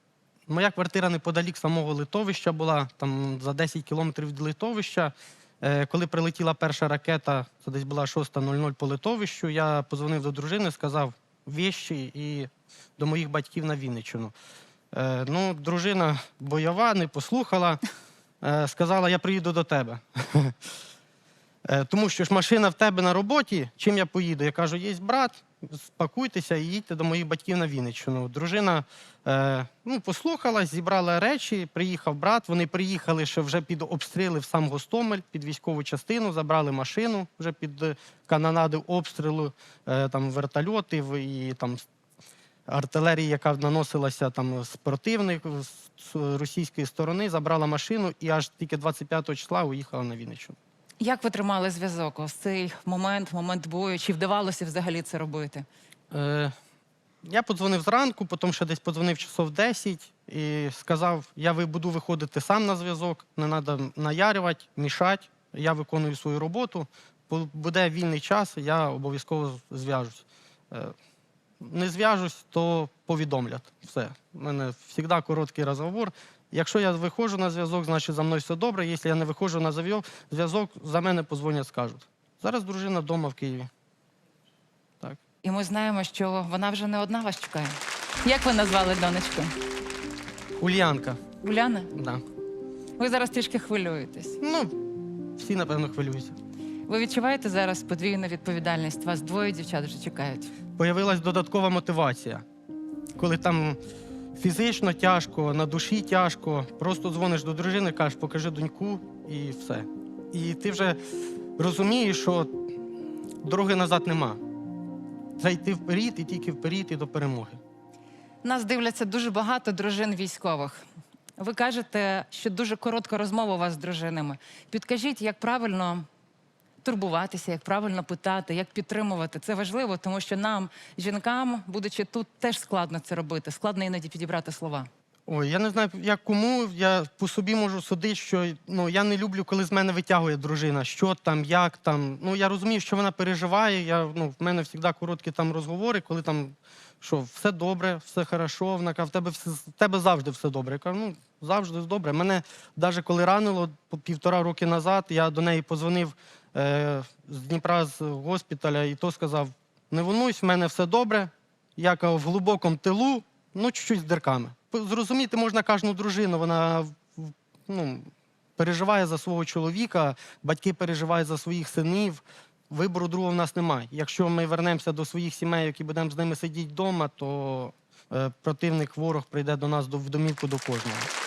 моя квартира неподалік самого литовища була, там за 10 кілометрів від литовища. Е, коли прилетіла перша ракета, це десь була 6.00 по литовищу, я позвонив до дружини, сказав віщі і до моїх батьків на Вінниччину. Е, ну, дружина бойова, не послухала, е, сказала, я приїду до тебе. Тому що ж машина в тебе на роботі, чим я поїду? Я кажу, є брат, спакуйтеся і їдьте до моїх батьків на Вінниччину. Дружина е, ну, послухалась, зібрала речі, приїхав брат. Вони приїхали ще вже під обстріли в сам Гостомель, під військову частину, забрали машину вже під е, канонади обстрілу, е, там вертольотів і там артилерії, яка наносилася там з противник з російської сторони, забрала машину і аж тільки 25 числа уїхала на Вінниччину. Як ви тримали зв'язок? Ось цей момент, момент бою? Чи вдавалося взагалі це робити? Е, я подзвонив зранку, потім ще десь подзвонив часов 10 і сказав: я буду виходити сам на зв'язок, не треба наярювати, мішати. Я виконую свою роботу. Буде вільний час, я обов'язково зв'яжусь. Е, не зв'яжусь, то повідомлять. Все. У мене завжди короткий розговор. Якщо я виходжу на зв'язок, значить за мною все добре. Якщо я не виходжу на зв'язок, за мене позвонять, скажуть. Зараз дружина вдома в Києві. Так. І ми знаємо, що вона вже не одна вас чекає. Як ви назвали донечку? Ульянка. Уляна? Да. Ви зараз трішки хвилюєтесь. Ну, всі, напевно, хвилюються. Ви відчуваєте зараз подвійну відповідальність? Вас двоє дівчат вже чекають. Появилась додаткова мотивація. Коли там фізично тяжко, на душі тяжко, просто дзвониш до дружини, кажеш, покажи доньку і все. І ти вже розумієш, що дороги назад нема. Треба йти вперед і тільки вперед і до перемоги. Нас дивляться дуже багато дружин військових. Ви кажете, що дуже коротка розмова у вас з дружинами. Підкажіть, як правильно турбуватися, як правильно питати, як підтримувати. Це важливо, тому що нам, жінкам, будучи тут, теж складно це робити. Складно іноді підібрати слова. Ой, я не знаю, як кому. Я по собі можу судити, що ну я не люблю, коли з мене витягує дружина. Що там, як там. Ну я розумію, що вона переживає. Я ну в мене завжди короткі там розговори, коли там що все добре, все хорошо. Вона каже, в тебе все в тебе завжди все добре. Я кажу, ну завжди добре. Мене навіть коли ранило півтора роки назад, я до неї позвонив е, з Дніпра з госпіталя, і то сказав: не волнуйся, в мене все добре. Я в глибокому тилу, ну чуть-чуть з дирками. Зрозуміти можна кожну дружину, вона ну, переживає за свого чоловіка, батьки переживають за своїх синів. Вибору другого в нас немає. Якщо ми вернемося до своїх сімей, які будемо з ними сидіти вдома, то е, противник ворог прийде до нас в домівку до кожного.